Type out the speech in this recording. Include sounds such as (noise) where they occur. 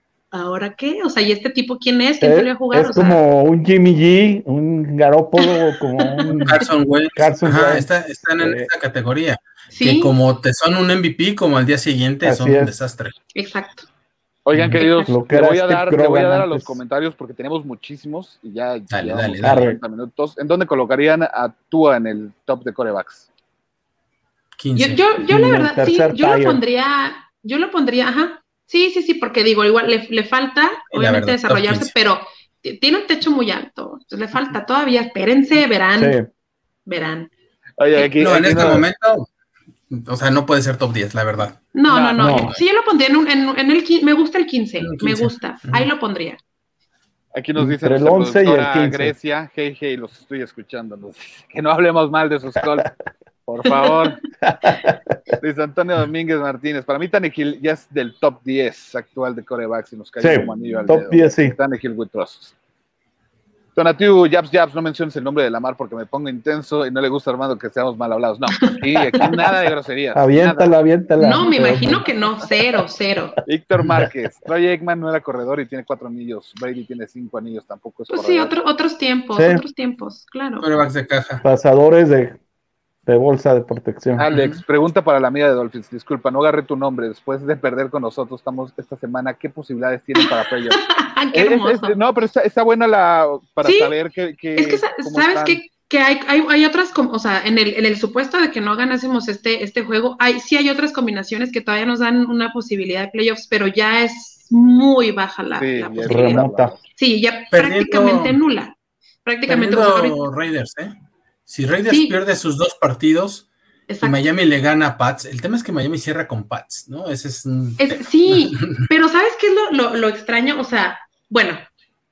¿ahora qué? O sea, ¿y este tipo quién es? ¿Quién Es, suele jugar? es O sea, como un Jimmy G, un Garópolo, como un (laughs) Carson Wentz, Carson ajá, está- están en Eh, esa categoría. sí, Que como te son un MVP, como al día siguiente Así son un es. desastre. exacto. Oigan, queridos, Lo que le voy a dar, le voy a dar a los comentarios porque tenemos muchísimos y ya Dale, dale, dale. 40 minutos. ¿En dónde colocarían a Tua en el top de corebacks? 15. Yo, yo, yo la verdad, sí, yo lo pondría, yo lo pondría, ajá. Sí, sí, sí, porque digo, igual le, le falta, obviamente, verdad, desarrollarse, 15. pero tiene un techo muy alto. Entonces le falta todavía, espérense, verán, Sí. verán. Oye, aquí, no, en este momento, o sea, no puede ser top 10, la verdad. No, no, No, no. no. Sí, yo lo pondría en, un- en, en el, qui- me gusta el 15, En el me 15. gusta, ahí lo pondría. Aquí nos dice Entre el nuestra 11 y el productora 15. Grecia, hey, hey, los estoy escuchando. nos dice que no hablemos mal de sus calls, (laughs) por favor. (laughs) Luis Antonio Domínguez Martínez, para mí Tannehill ya es del top 10 actual de corebacks y nos cae Sí, como anillo al top dedo. 10, sí. Tannehill with trust. Donatiu, Jabs, Jabs, no menciones el nombre de la mar porque me pongo intenso y no le gusta Armando que seamos mal hablados. No, aquí, aquí nada de groserías. Aviéntala, nada. aviéntala. No, me imagino que no, cero, cero. Víctor Márquez, Troy Aikman no era corredor y tiene cuatro anillos. Brady tiene cinco anillos, tampoco es Pues sí, otro- otros tiempos, Sí. otros tiempos, claro. Corebacks de caja. Pasadores de, de bolsa de protección. Alex, pregunta para la amiga de Dolphins. Disculpa, no agarré tu nombre. Después de perder con nosotros, estamos esta semana. ¿Qué posibilidades tienen para playoffs? (laughs) Qué Es- es- hermoso. es- no, pero está, está buena la para Sí, saber que, que Es que, ¿sabes están. qué? Que hay, hay, hay otras, o sea, en el, en el supuesto de que no ganásemos este, este juego, hay, sí hay otras combinaciones que todavía nos dan una posibilidad de playoffs, pero ya es muy baja la, Sí, la posibilidad. remota. Sí, ya Perdiendo- prácticamente nula. Prácticamente. Raiders, ¿eh? Si Raiders Sí. pierde sus dos partidos y. Miami le gana a Pats, el tema es que Miami cierra con Pats, ¿no? Ese es un Es- sí, (laughs) pero ¿sabes qué es lo, lo, lo extraño? O sea, bueno,